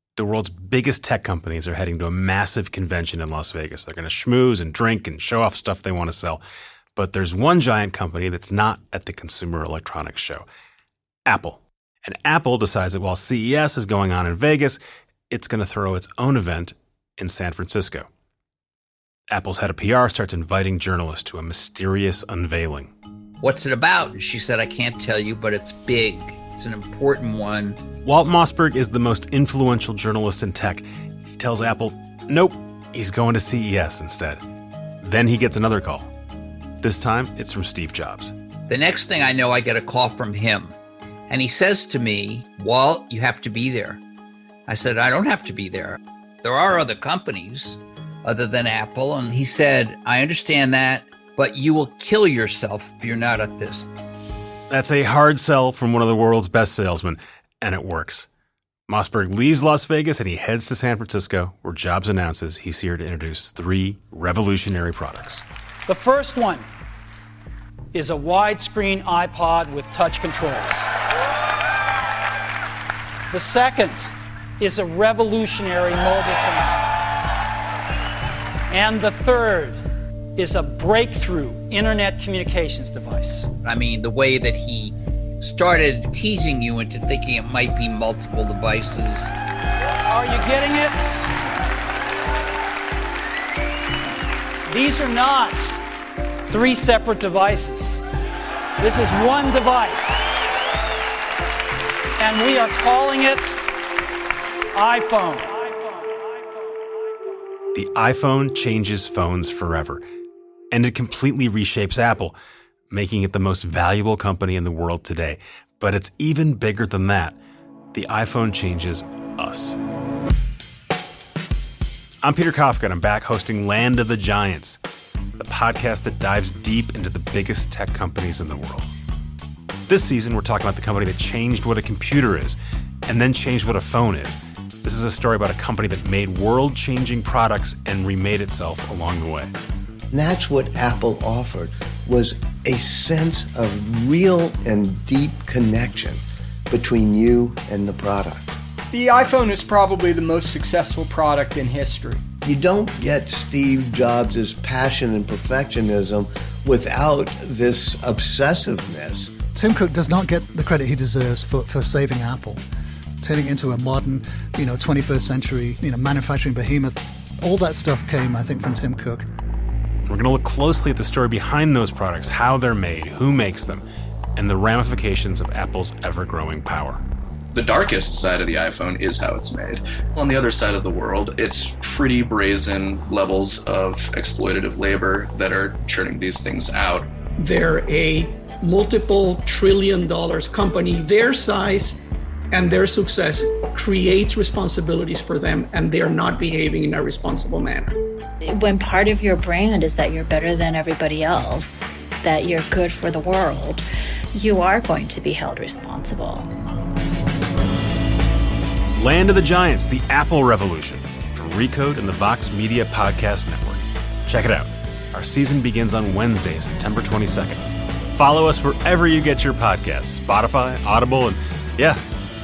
The world's biggest tech companies are heading to a massive convention in Las Vegas. They're going to schmooze and drink and show off stuff they want to sell. But there's one giant company that's not at the Consumer Electronics Show Apple. And Apple decides that while CES is going on in Vegas, it's going to throw its own event in San Francisco. Apple's head of PR starts inviting journalists to a mysterious unveiling. What's it about? She said, I can't tell you, but it's big. It's an important one. Walt Mossberg is the most influential journalist in tech. He tells Apple, nope, he's going to CES instead. Then he gets another call. This time, it's from Steve Jobs. The next thing I know, I get a call from him. And he says to me, Walt, you have to be there. I said, I don't have to be there. There are other companies other than Apple. And he said, I understand that, but you will kill yourself if you're not at this. That's a hard sell from one of the world's best salesmen, and it works. Mossberg leaves Las Vegas and he heads to San Francisco, where Jobs announces he's here to introduce three revolutionary products. The first one is a widescreen iPod with touch controls. The second is a revolutionary mobile phone. And the third is a breakthrough internet communications device. I mean, the way that he started teasing you into thinking it might be multiple devices. Are you getting it? These are not three separate devices. This is one device. And we are calling it iPhone. The iPhone changes phones forever, and it completely reshapes Apple, making it the most valuable company in the world today. But it's even bigger than that. The iPhone changes us. I'm Peter Kafka, and I'm back hosting Land of the Giants, the podcast that dives deep into the biggest tech companies in the world. This season, we're talking about the company that changed what a computer is and then changed what a phone is. This is a story about a company that made world changing products and remade itself along the way. And that's what Apple offered was a sense of real and deep connection between you and the product. The iPhone is probably the most successful product in history. You don't get Steve Jobs' passion and perfectionism without this obsessiveness. Tim Cook does not get the credit he deserves for, for saving Apple, turning it into a modern, you know, 21st century, you know, manufacturing behemoth. All that stuff came, I think, from Tim Cook. We're going to look closely at the story behind those products, how they're made, who makes them, and the ramifications of Apple's ever growing power. The darkest side of the iPhone is how it's made. On the other side of the world, it's pretty brazen levels of exploitative labor that are churning these things out. They're a multiple trillion dollars company. Their size and their success creates responsibilities for them, and they're not behaving in a responsible manner. When part of your brand is that you're better than everybody else, that you're good for the world, you are going to be held responsible. Land of the Giants, the Apple Revolution, from Recode and the Vox Media Podcast Network. Check it out. Our season begins on Wednesday, September 22nd. Follow us wherever you get your podcasts Spotify, Audible, and yeah,